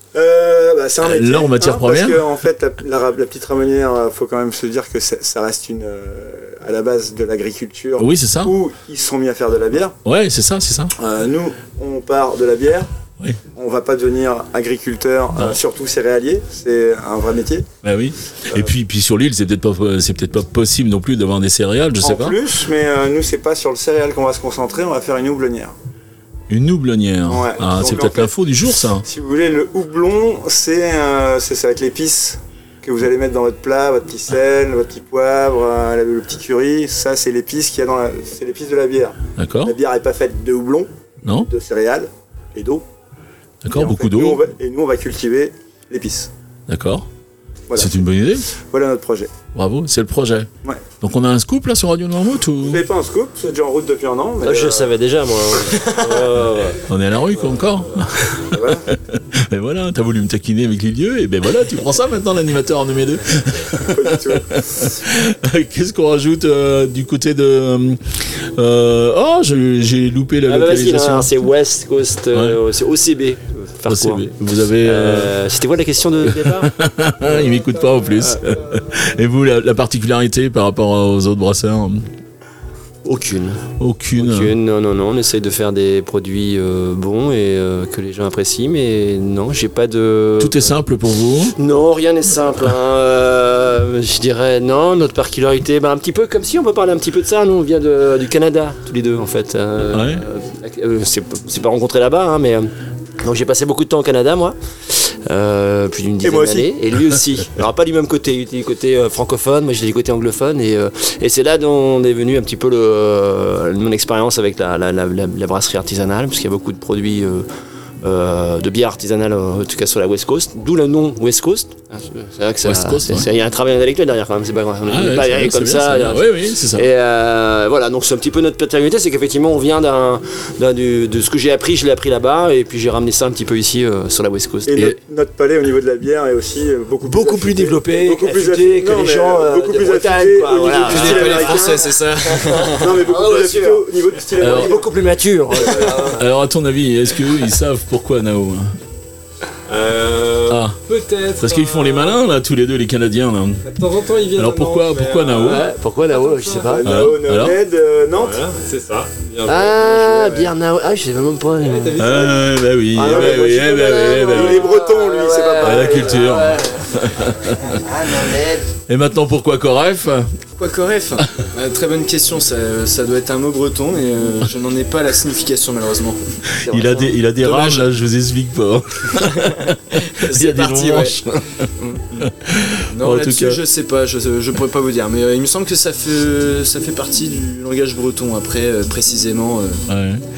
Euh, bah, c'est un Euh, métier, là, en matière hein, première. Parce que en fait, la, la- la petite ramonnière, euh, faut quand même se dire que ça, ça reste une euh, à la base de l'agriculture Oui, c'est ça. où ils se sont mis à faire de la bière. Ouais, c'est ça, c'est ça. Euh, nous, on part de la bière. Oui. On va pas devenir agriculteur, euh, Non. surtout céréalier. C'est un vrai métier. Bah oui. Et puis, puis sur l'île, c'est peut-être pas, c'est peut-être pas possible non plus d'avoir des céréales, je sais en pas. plus, mais euh, nous, c'est pas sur le céréal qu'on va se concentrer. On va faire une houblonnière. Une houblonnière. Ouais. Ah, Donc, c'est en peut-être fait- l'info du jour, ça. hein. Si vous voulez, le houblon, c'est euh, c'est ça avec l'épice que vous allez mettre dans votre plat, votre petit sel, votre petit poivre, euh, le petit curry. Ça, c'est l'épice qu'il y a dans la, c'est l'épice de la bière. D'accord. La bière est pas faite de houblon, Non. de céréales et d'eau. Et D'accord. en Ah, Beaucoup fait, nous, on d'eau. va- Et nous, on va cultiver l'épice. D'accord. Voilà. C'est une bonne idée. Voilà notre projet. Bravo. C'est le projet. Ouais. Donc on a un scoop là sur Radio Noirmouth ou Vous n'avez pas un scoop, c'est déjà en route depuis un an. Mais, Ah, je euh, le savais déjà, moi. Ouais, ouais, ouais. on est à la rue quoi encore voilà. Ben voilà, t'as voulu me taquiner avec les lieux et ben voilà, tu prends ça maintenant l'animateur en numéro 2. Pas du tout. Qu'est-ce qu'on rajoute euh, du côté de euh, euh, Oh, j'ai j'ai loupé la Ah bah vas-y, localisation. là, c'est West Coast, euh, c'est OCB. Faire Oh, quoi c'est- vous avez euh, Euh, C'était quoi la question de départ Ah, il m'écoute pas en plus. Et vous, la, la particularité par rapport aux autres brasseurs Aucune. Aucune. Aucune, non, non, non. On essaye de faire des produits euh, bons et euh, que les gens apprécient, mais non, j'ai pas de. Tout est simple pour vous. Non, rien n'est simple. hein. Euh, je dirais non, notre particularité, ben, un petit peu comme si on peut parler un petit peu de ça. Nous, on vient de- du Canada, tous les deux, en fait. Euh, Ouais. euh, c'est p- c'est pas rencontré là-bas, hein, mais. euh, donc j'ai passé beaucoup de temps au Canada, moi. Euh, plus d'une dizaine moi aussi. d'années. Et lui aussi. Alors pas du même côté, il était du côté euh, francophone, moi j'étais du côté anglophone. Et, euh, et c'est là dont est venu un petit peu le, euh, mon expérience avec la, la- la- la- la brasserie artisanale, parce qu'il y a beaucoup de produits... euh, euh, de bière artisanale euh, en tout cas sur la West Coast, d'où le nom West Coast. Ah, C'est vrai que ça- West Coast, c'est- ouais. c'est- il y a un travail intellectuel derrière quand même, c'est pas, on Ah n'est ouais, pas c'est arrivé bien, comme c'est bien, ça. c'est bien. alors- Oui, oui, c'est ça. et euh, voilà, donc c'est un petit peu notre paternité, c'est qu'effectivement on vient d'un, d'un- du- de ce que j'ai appris, je l'ai appris là-bas, et puis j'ai ramené ça un petit peu ici euh, sur la West Coast. Et, Et- notre, notre palais au niveau de la bière est aussi euh, beaucoup plus, Beaucoup affûté. plus développé, beaucoup plus affûté affûté que les mais, gens, euh, euh, beaucoup de plus Bretagne, affûté quoi, au niveau voilà. du Je Je style n'ai pas les américain. français, c'est ça Non, mais beaucoup Ah ouais, plus sûr. affûté au niveau du style Alors- américain. beaucoup plus mature. euh, Alors, à ton avis, est-ce qu'eux, ils savent pourquoi Nao hein Euh, Ah, Peut-être. parce qu'ils font les malins, là, tous les deux, les Canadiens, là. euh, De temps en temps, ils viennent. Alors, à pourquoi- Nantes, mais, pourquoi euh, Nao ouais, pourquoi Nao Je sais pas. Ah, bah, Alors- Eh Nao, Nao alors Med, euh, Nantes. Voilà, c'est ça. Bien Ah, joué, ouais. bière Nao. Ah, je sais même pas. Ouais, t'as vu ça Ah, bah oui, Ah, eh non, bah mais moi, oui, je eh suis bah oui, eh bah Il oui. est breton, lui, c'est pas Ah, pareil. la culture. Ah, Ah, mais Et maintenant, pourquoi Coref Quoi Coref Euh, Très bonne question, ça, ça doit être un mot breton, mais euh, je n'en ai pas la signification malheureusement. Il a des, il a des rames, Dommage. là, je vous explique pas. Il y a C'est des parti, ouais. branches. Non, En tout là-dessus, cas. je sais pas, je, je pourrais pas vous dire, mais euh, il me semble que ça fait, ça fait partie du langage breton. Après, euh, précisément, euh, Ouais,